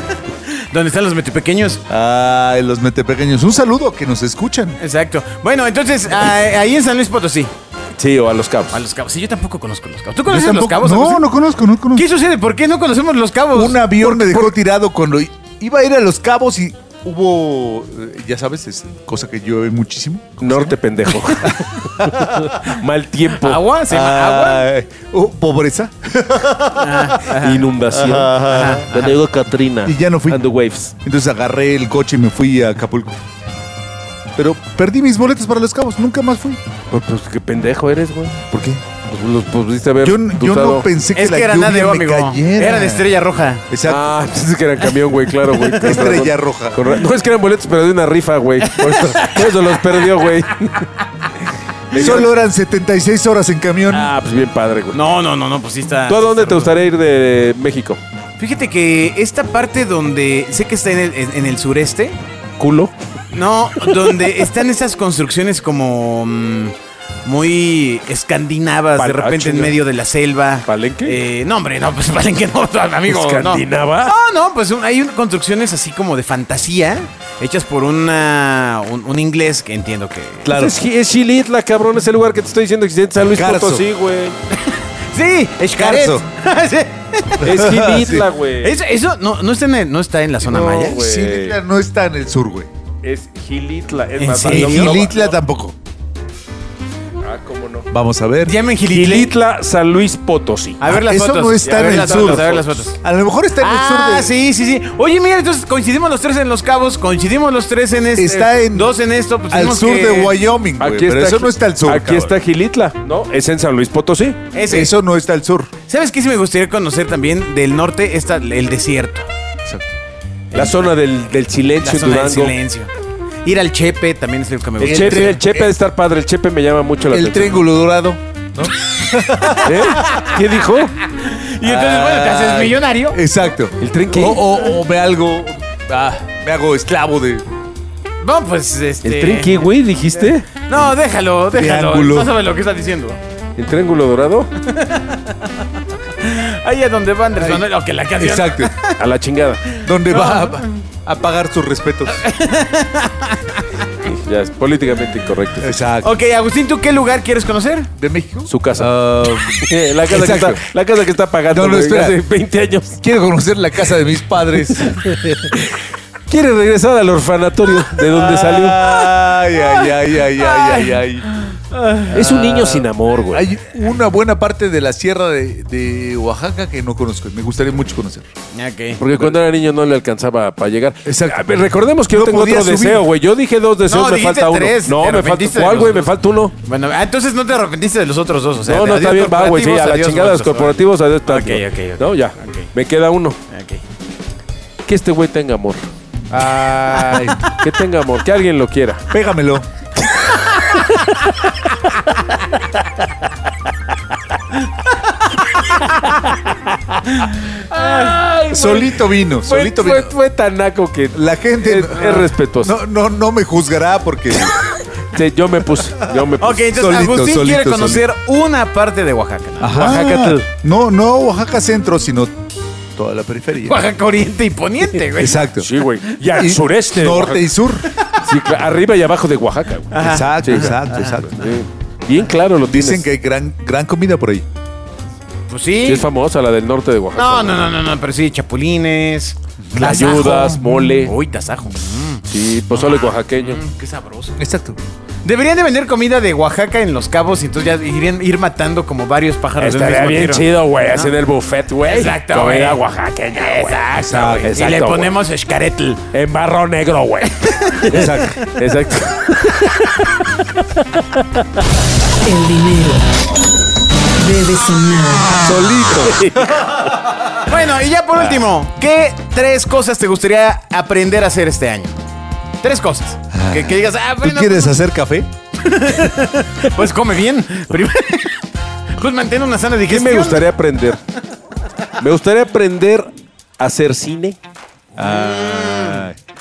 ¿Dónde están los metipequeños? Ay, los metepequeños. Un saludo que nos escuchan. Exacto. Bueno, entonces, a- ahí en San Luis Potosí. Sí, o a los cabos. A los cabos. Sí, yo tampoco conozco los cabos. ¿Tú Yo conoces los tampoco- cabos? no, Agustín? no conozco, no conozco. ¿Qué sucede? ¿Por qué no conocemos los cabos? Un avión me dejó tirado cuando i- iba a ir a Los Cabos y hubo, eh, ya sabes, es cosa que llueve muchísimo. Norte pendejo. Mal tiempo. Agua, se Ah. llama agua. Ay, oh, pobreza. Inundación. Donde llegó Katrina. Y ya no fui. And the waves. Entonces agarré el coche y me fui a Acapulco. Pero perdí mis boletos para Los Cabos, nunca más fui. Pues, pues, qué pendejo eres, güey. ¿Por qué? Pues los pues, pudiste haber Yo, n- yo cruzado. no pensé que Es la que era lluvia nada de me amigo. cayera. Era de estrella roja. Exacto. Ah, pensé que era camión, güey, claro, güey. con Estrella razón. roja. Con ra- No es que eran boletos, pero de una rifa, güey. Por eso, por eso los perdió, güey. Solo eran 76 horas en camión. Ah, pues bien padre, güey. No, no, no, no, pues sí está. ¿Tú a dónde está te rudo. gustaría ir de México? Fíjate que esta parte donde. Sé que está en el, en- en el sureste. ¿Culo? No, donde están esas construcciones como. mm, muy escandinavas, Pal- de repente ah, en chinga. medio de la selva. ¿Palenque? Eh, no, hombre, no, pues Palenque no, amigo. no. ¿Escandinava? No, no, pues un- hay un- construcciones así como de fantasía, hechas por una, un, un inglés que entiendo que. Claro. Es, Chi- es Xilitla, cabrón, ese lugar que te estoy diciendo que existe en San Luis Carso. Potosí, güey. Sí, Escaret. Carso. Sí. Es Xilitla, güey. Eso, eso no, no, está en el- no está en la zona No, maya. güey. Sí, Litla no está en el sur, güey. Es Gilitla. Es ¿En más, serio? no, no, no. Gilitla tampoco. Ah, cómo no. Vamos a ver. Llamen Gilitla. Ah, Gilitla, San Luis Potosí. A ver las Eso fotos. no está a ver en el las sur. fotos, a ver las fotos. A lo mejor está en el sur Ah, de... sí, sí, sí. Oye, mira, entonces coincidimos los tres en Los Cabos, coincidimos los tres en este. Está en- Dos en esto. Pues Al tenemos sur que- de Wyoming, güey. Pero eso Gi- no está al sur, Aquí cabrón. está Gilitla. No, es en San Luis Potosí. Ese. Eso no está al sur. ¿Sabes qué sí me gustaría conocer también? Del norte está el desierto. La zona del, del La silencio en zona del Durango. silencio. Ir al Chepe también es lo que me El gusta. Chepe, el Chepe ha de estar padre. El Chepe me llama mucho la El atención. Triángulo Dorado. ¿Eh? ¿Qué dijo? Y entonces, bueno, te haces millonario. Exacto. ¿El tren qué? O, o- o me algo... ah, me hago esclavo de... No, pues este. ¿El tren qué, güey? ¿Dijiste? No, déjalo, déjalo. Triángulo. No sabes lo que está diciendo. ¿El triángulo dorado? Ahí es donde va Andrés Manuel, aunque la canción. Exacto. A la chingada. Donde va a, a pagar sus respetos. Ya es políticamente incorrecto. Exacto. Ok, Agustín, ¿tú qué lugar quieres conocer? ¿De México? Su casa. Eh, la, casa que Ah, Exacto. está, la casa que está pagando No, no, güey, espera. hace 20 años. Quiero conocer la casa de mis padres. Quiere regresar al orfanatorio de donde salió. Ay, ay, ay, ay, ay, ay, ay. Es un niño sin amor, güey. Hay una buena parte de la sierra de, de Oaxaca que no conozco. y Me gustaría mucho conocer. Ok. Porque cuando era niño no le alcanzaba para llegar. Exacto. A ver, recordemos que yo No tengo otro podía subir. deseo, güey. Yo dije dos deseos, No, me dijiste falta uno. tres, no, te me falta. arrepentiste de ¿Cuál, los güey? Me dos. falta uno. Bueno, ah, entonces no te arrepentiste de los otros dos, o sea, no, de no, adiós está bien, va, güey. Sí, a la corporativos, chingada de adiós los corporativos, adiós, tal. Ok, ok, ok. No, ya. Ok. Me queda uno. Ok. Que este güey tenga amor. Ay, Que tenga amor. Que alguien lo quiera. pégamelo. solito vino, Fue, solito fue- vino. fue tan naco que La gente es, es respetuosa. No, no, no me juzgará porque Sí, yo me puse. Yo me puse. Ok, entonces Solito, Agustín solito, quiere conoter una parte de Oaxaca. ¿no? Oaxaca. Ah, No, no Oaxaca centro, sino toda la periferia. Oaxaca Oriente y Poniente, güey. Exacto. Sí, güey. Y al Y sureste. de Norte y Oaxaca. sur. Sí, cla- arriba y abajo de Oaxaca, güey. Exacto, Sí. exacto, exacto. Sí. Bien claro lo tienes. Dicen que hay gran, gran comida por ahí. Pues Sí, sí. es famosa la del norte de Oaxaca. No, no, no, no, no, pero sí, chapulines, Tasajo. Ayudas, mole. Uy, tasajo. Mm, Sí, pozole oaxaqueño. mm, qué sabroso. Exacto. Deberían de vender comida de Oaxaca en Los Cabos y entonces ya irían ir matando como varios pájaros de un Estaría mismo bien tiro. chido, güey. ¿No? Así en el buffet, güey. Exacto, Comida güey. oaxaqueña, güey. Exacto. güey. Exacto, y le güey. ponemos escaretl. En barro negro, güey. Exacto. Exacto. El dinero debe sonar. Solito. Bueno, y ya por Ah. último, ¿qué tres cosas te gustaría aprender a hacer este año? Tres cosas. Que, que digas, ah, ¿Tú bueno, quieres hacer café? pues come bien. Primero, pues mantén una sana ¿Qué digestión. me gustaría aprender? Me gustaría aprender a hacer cine.